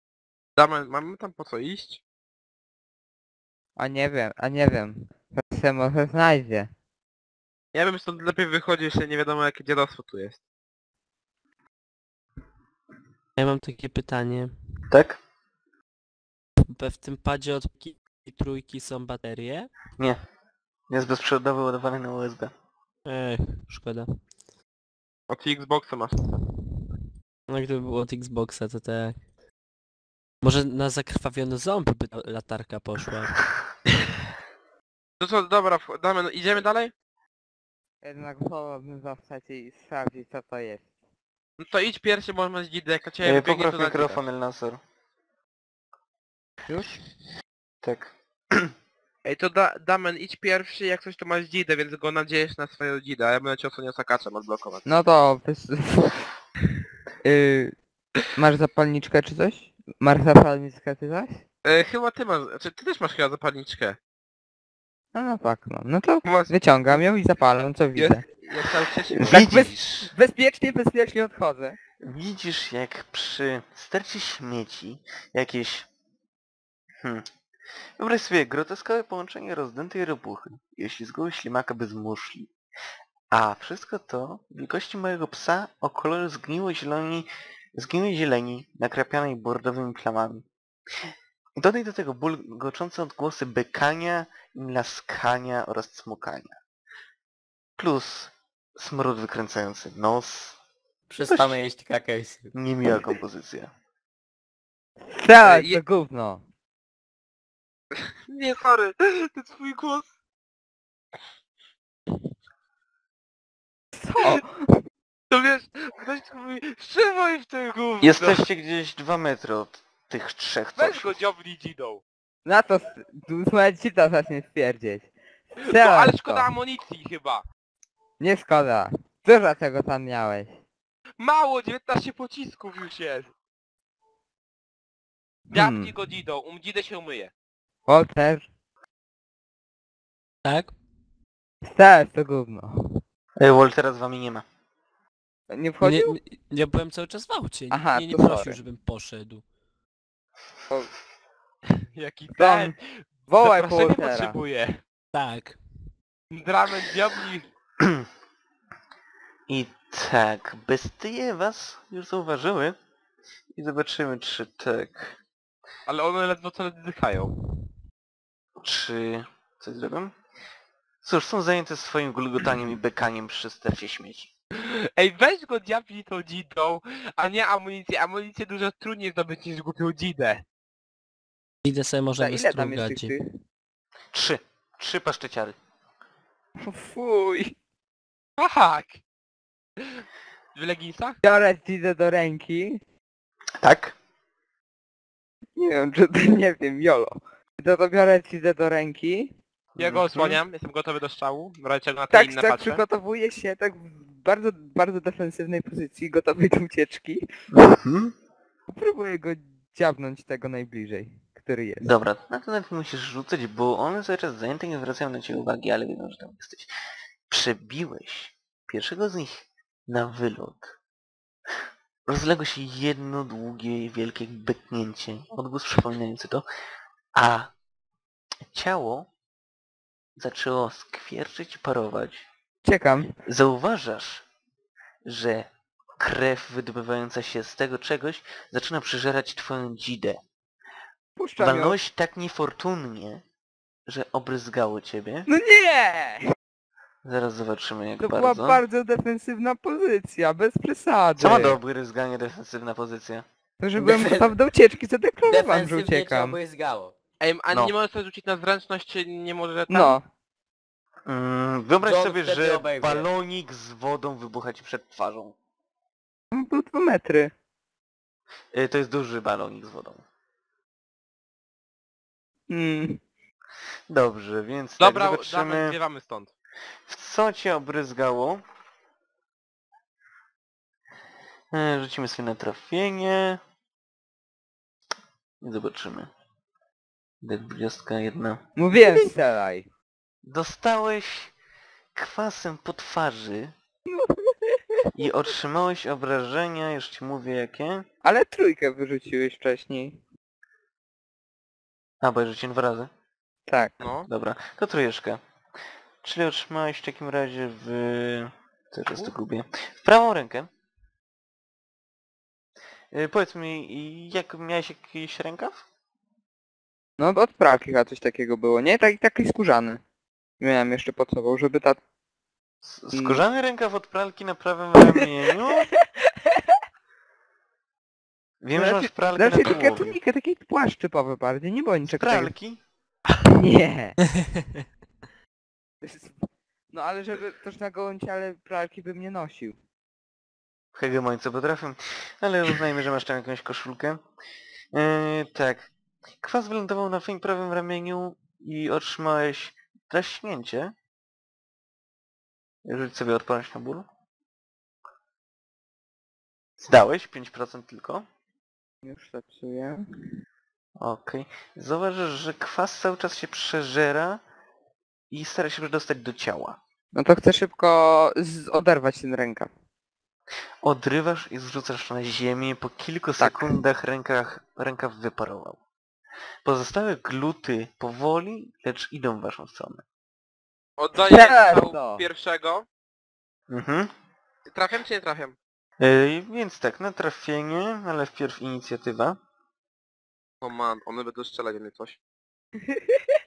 Damy, mamy tam po co iść? A nie wiem, a nie wiem. To się może znajdzie. Ja bym stąd lepiej wychodził, jeśli nie wiadomo jakie dziadostwo tu jest. Ja mam takie pytanie. Tak? We w tym padzie od i trójki są baterie? Nie. Jest bezprzewodowy ładowany na USB. Ech, szkoda. Od Xboxa masz. No gdyby było od Xboxa to tak. Może na zakrwawiony ząb by ta latarka poszła. No co, dobra, damy, no, idziemy dalej? Jednak wolałbym zostać i sprawdzić co to jest. No to idź pierwszy, bo masz dzidę, jak to cię E, wybiegnie, Popraw to mikrofon Elnasor. Już? Tak. Ej, to da, Damen, idź pierwszy, jak coś to masz dzidę, więc go nadziejesz na swojego dzida, a ja będę cię osłoniał sakaczem odblokować. No to... Wys... y... Masz zapalniczkę czy coś? Masz zapalniczkę czy coś? E, chyba ty masz, znaczy ty też masz chyba zapalniczkę. No no tak, no. No to Właśnie. wyciągam ją i zapalam, co widzę. Tak bez- Widzisz, Bezpiecznie, bezpiecznie odchodzę. widzisz jak przy stercie śmieci jakieś... Hmm. Wyobraź sobie groteskowe połączenie rozdętej ropuchy i oślizgłego ślimaka bez muszli. A wszystko to wielkości mojego psa o kolorze zgniłej zieloni, zgniłej zieleni nakrapianej bordowymi plamami. Dodaj do tego bulgoczące odgłosy bekania, mlaskania oraz cmokania. Plus smród wykręcający nos. Przestanę jeść krakersy. Niemiła kompozycja. Tak, je- to gówno. Nie, sorry, to twój głos. Co? To wiesz, ktoś tu mówi, trzymaj w tym gówno. Jesteście gdzieś dwa metry od tych trzech Weź coś. go dziobnij dzidą. Na to słuchaj ci to zacznie stwierdzić. No, ale szkoda to. amunicji chyba. Nie szkoda. Dużo czego tam miałeś. Mało, 19 pocisków już jest. Hmm. Dziabnij go dzidą, um dzidę się umyje. Walter, Tak? w to gówno. E, Waltera z wami nie ma. Nie Nie, wchodził? nie, ja byłem cały czas w aucie. Nikt Aha, mnie nie to prosił, sorry. żebym poszedł. Jaki Tam, ten, wołaj Waltera. potrzebuje. Tak. Dramen diabli. I tak, bestie was już zauważyły. I zobaczymy, czy tak, Ale one ledwo co oddychają. czy coś zrobią. Cóż, są zajęte swoim gulgotaniem i bekaniem przy stercie śmieci. Ej, weź go diabli tą dzidą, a nie amunicję. Amunicję dużo trudniej zdobyć niż głupią dzidę. Idę sobie może Za ile tam jest wystrugać. tych tych? Trzy. Trzy paszczeciary. Fuj. Tak. W leginsach? Biorę idę do ręki. Tak? Nie wiem, czy to nie wiem, jolo. To to biorę idę do ręki. Ja go Mhm. osłaniam, jestem gotowy do strzału. Razie czego na te Tak, inne tak patrzę. przygotowuję się tak w bardzo, bardzo defensywnej pozycji, gotowej do ucieczki. Mhm. Próbuję go dziabnąć tego najbliżej, który jest. Dobra, na to nawet musisz rzucać, bo one cały czas zajęte nie zwracają na ciebie uwagi, ale wiedzą, że tam jesteś. Przebiłeś pierwszego z nich na wylot. Rozległo się jedno długie, wielkie beknięcie, odgłos przypominający to, a ciało zaczęło skwierczyć i parować. Czekam. Zauważasz, że krew wydobywająca się z tego czegoś zaczyna przeżerać twoją dzidę. Puszczam ją. Walnąłeś tak niefortunnie, że obryzgało ciebie. No nie! Zaraz zobaczymy jak To bardzo. była bardzo defensywna pozycja, bez przesady. Co ma do obryzgania defensywna pozycja? To, że byłem Defen- gotowy do ucieczki, zadeklarowałem, że Defensywnie cię uciekam. obryzgało. Ej, a No. nie możesz sobie rzucić na zręczność, czy nie może tam? No. Mm, wyobraź John sobie, wtedy że obejdzie. balonik z wodą wybucha ci przed twarzą. Był dwa metry. Y, To jest duży balonik z wodą. Mm. Dobrze, więc Dobra, tak, dawaj, zobaczymy zwiewamy stąd. w co cię obryzgało. E, Rzucimy sobie na trafienie. I zobaczymy. D20 jedna. Mówiłem strzelaj. Dostałeś kwasem po twarzy i otrzymałeś obrażenia, już ci mówię jakie. Ale trójkę wyrzuciłeś wcześniej. A, bo ja rzuciłem dwa razy. Tak. No. Dobra, to trójeczka. Czyli otrzymałeś w takim razie w... Teraz to gubię. W prawą rękę. Yy, powiedz mi, jak miałeś jakiś rękaw? No od pralki chyba coś takiego było, nie? Taki, taki skórzany. Miałem jeszcze pod sobą, żeby ta... S- Skórzany rękaw od pralki na prawym ramieniu? Wiem, że masz pralkę na Raczej taka tułowiu. tunika, taki płaszcz typowy bardziej, nie było Z niczego takiego. pralki? Nie. No ale żeby też na gołym ciele pralki bym nie nosił. Hegemońce potrafię. Ale uznajmy, że masz tam jakąś koszulkę. Yy, tak. Kwas wylądował na twoim prawym ramieniu i otrzymałeś draśnięcie. Rzuć sobie odporność na ból. Zdałeś 5% tylko. Już zapsuję. Okej. Zauważysz, że kwas cały czas się przeżera i stara się dostać do ciała. No to chcę szybko z- oderwać ten rękaw. Odrywasz i zrzucasz na ziemię, po kilku Tak. sekundach rękach, rękaw wyparował. Pozostałe gluty powoli, lecz idą w waszą stronę. Oddaję Teraz strzał pierwszego. Mhm. Trafiam czy nie trafiam? Yy, więc tak, na trafienie, ale wpierw inicjatywa. O man, one będą strzelać we mnie coś.